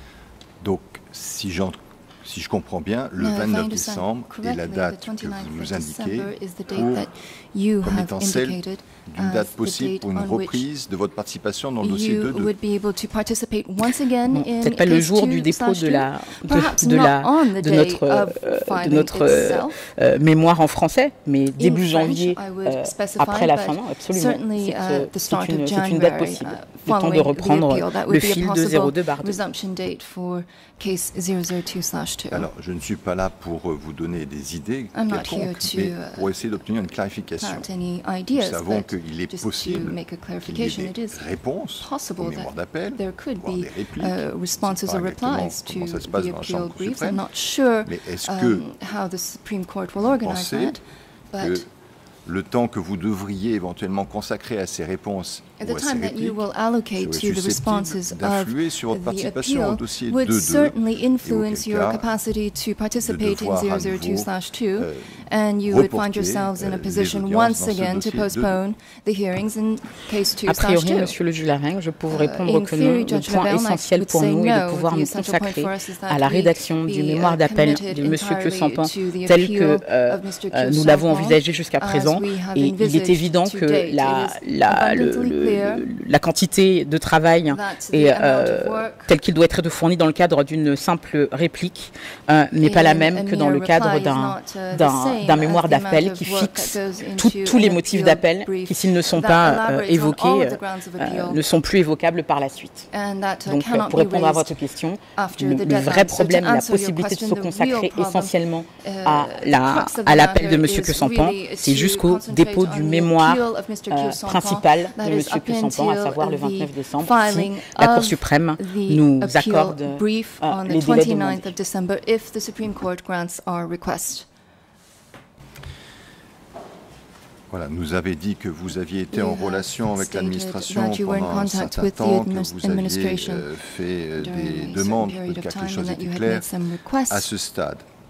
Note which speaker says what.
Speaker 1: Donc, si si je comprends bien, le 29 décembre est la date que vous nous indiquez pour comme étant celle d'une date possible pour une reprise de votre participation dans le dossier 2.2.
Speaker 2: Bon,
Speaker 3: Peut-être pas le jour du dépôt de, la, de, notre, de notre euh,
Speaker 2: euh,
Speaker 3: euh, mémoire en français, mais début janvier, après la fin, non, absolument. C'est une, date possible. Le temps de reprendre le fil de 02
Speaker 2: barre
Speaker 1: Alors, je ne suis pas là pour vous donner des idées, mais pour essayer d'obtenir une clarification. Nous savons qu'il est possible qu'il y ait des réponses aux mémoires d'appel, voire des répliques.
Speaker 2: Uh, responses or replies to the appeal briefs. I'm not sure um, how the Supreme Court will organize that.
Speaker 1: Le temps que vous devriez éventuellement consacrer à ces réponses At the
Speaker 2: time that you will allocate to the responses of the appeal would certainly influence your capacity to participate in 002/2, and you would find yourselves in a position once again to postpone the hearings in case 2/2.
Speaker 3: A priori, Monsieur le juge Laring, je peux vous répondre que. Le point essentiel pour nous est de pouvoir nous consacrer à la rédaction du mémoire
Speaker 2: uh,
Speaker 3: d'appel de Monsieur
Speaker 2: Pio-Sampin
Speaker 3: tel que euh, euh, nous l'avons envisagé jusqu'à présent, et il est évident que le la quantité de travail et, euh,
Speaker 2: euh,
Speaker 3: tel qu'il doit être fourni dans le cadre d'une simple réplique euh, n'est pas la même que dans le cadre d'un mémoire d'appel qui fixe tous les motifs d'appel qui, s'ils ne sont pas évoqués, ne sont plus évocables par la suite. Donc, pour répondre à votre question, le vrai problème la possibilité de se consacrer essentiellement à l'appel de M.
Speaker 2: Cusampan,
Speaker 3: c'est jusqu'au dépôt du mémoire principal de
Speaker 2: M
Speaker 3: ce
Speaker 2: son
Speaker 3: temps, à savoir le 29 décembre, si la Cour suprême nous accorde
Speaker 2: brief
Speaker 3: euh,
Speaker 2: on 29th of December if the Supreme Court grants our request.
Speaker 1: Voilà, nous avez dit que vous aviez été
Speaker 2: you
Speaker 1: en relation avec l'administration pendant un certain temps, que vous aviez euh, fait euh, des demandes que quelque chose était clair à ce stade.